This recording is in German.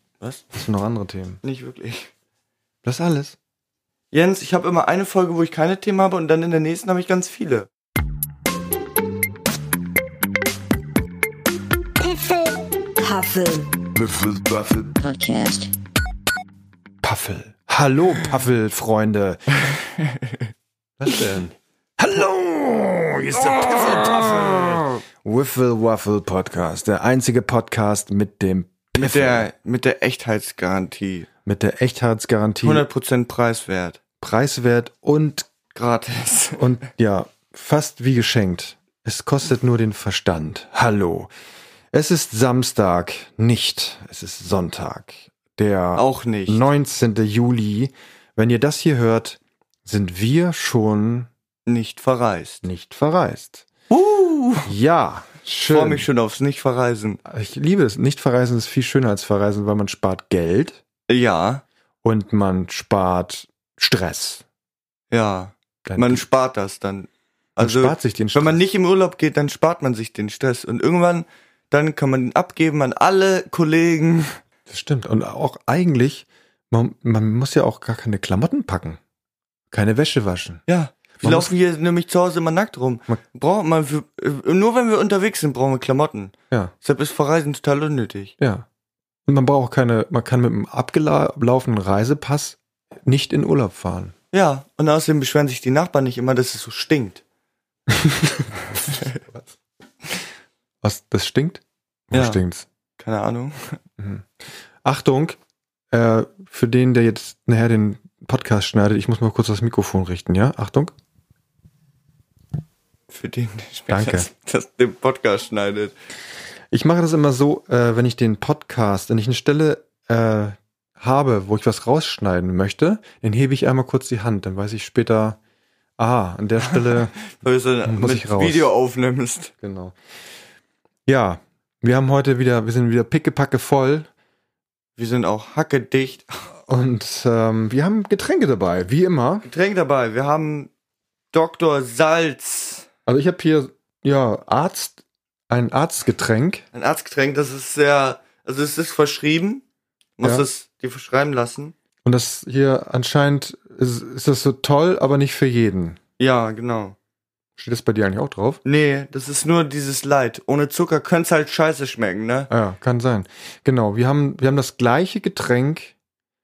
Was? Hast du noch andere Themen? Nicht wirklich. Das alles. Jens, ich habe immer eine Folge, wo ich keine Themen habe und dann in der nächsten habe ich ganz viele. Puffel Podcast. Paffel. Hallo, Paffel-Freunde. Was denn? Hallo, hier ist der Paffel-Paffel. Wiffle Waffle Podcast. Der einzige Podcast mit dem Mit der, mit der Echtheitsgarantie. mit der Echtheitsgarantie, 100% preiswert. preiswert und, Gratis. und ja, fast wie geschenkt. Es kostet nur den Verstand. Hallo. Es ist Samstag, nicht. Es ist Sonntag. Der Auch nicht. 19. Juli. Wenn ihr das hier hört, sind wir schon Nicht verreist. nicht verreist. Uh, Ja, ich freue schön. mich schon aufs Nicht-Verreisen. Ich liebe es. Nicht verreisen ist viel schöner als verreisen, weil man spart Geld Ja, und man spart Stress. ja. Dann- Man spart das dann. man Also, spart sich den Stress. wenn man nicht im Urlaub geht, dann spart man sich den Stress. Und irgendwann, dann kann man ihn abgeben an alle Kollegen. das stimmt. Und auch eigentlich, man, man muss ja auch gar keine Klamotten packen. Keine Wäsche waschen. Ja. Wir Man laufen hier nämlich zu Hause immer nackt rum. Man- Braucht man für, äh, nur wenn wir unterwegs sind, brauchen wir Klamotten. Ja. Deshalb ist Verreisen total unnötig. Ja. Und man braucht keine, man kann mit einem abgelaufenen Reisepass nicht in Urlaub fahren. Ja, und außerdem beschweren sich die Nachbarn nicht immer, dass es so stinkt. Was, das stinkt? Wo Ja. stinkt's? Keine Ahnung. Achtung, äh, für den, der jetzt nachher den Podcast schneidet, ich muss mal kurz das Mikrofon richten, ja? Achtung. Für den, der später Danke. Das, das den Podcast schneidet. Ich mache das immer so, äh, wenn ich den Podcast, wenn ich eine Stelle äh, habe, wo ich was rausschneiden möchte, dann hebe ich einmal kurz die Hand, dann weiß ich später, ah, an der Stelle, Weil du es dann Muss mit ich raus. Video aufnimmst. genau. Ja, wir haben heute wieder, wir sind wieder pickepacke voll Wir sind auch hackedicht. und ähm, wir haben Getränke dabei, wie immer. Getränk dabei. Wir haben Dr. Salz. Also ich habe hier, ja, Arzt, ein Arztgetränk. Ein Arztgetränk, das ist sehr, also es ist verschrieben. Muss Ja. es dir verschreiben lassen. Und das hier anscheinend ist, ist das so toll, aber nicht für jeden. Ja, genau. Steht das bei dir eigentlich auch drauf? Nee, das ist nur dieses Leid. Ohne Zucker könnte es halt scheiße schmecken, ne? Ah Ja, kann sein. Genau, wir haben, wir haben das gleiche Getränk,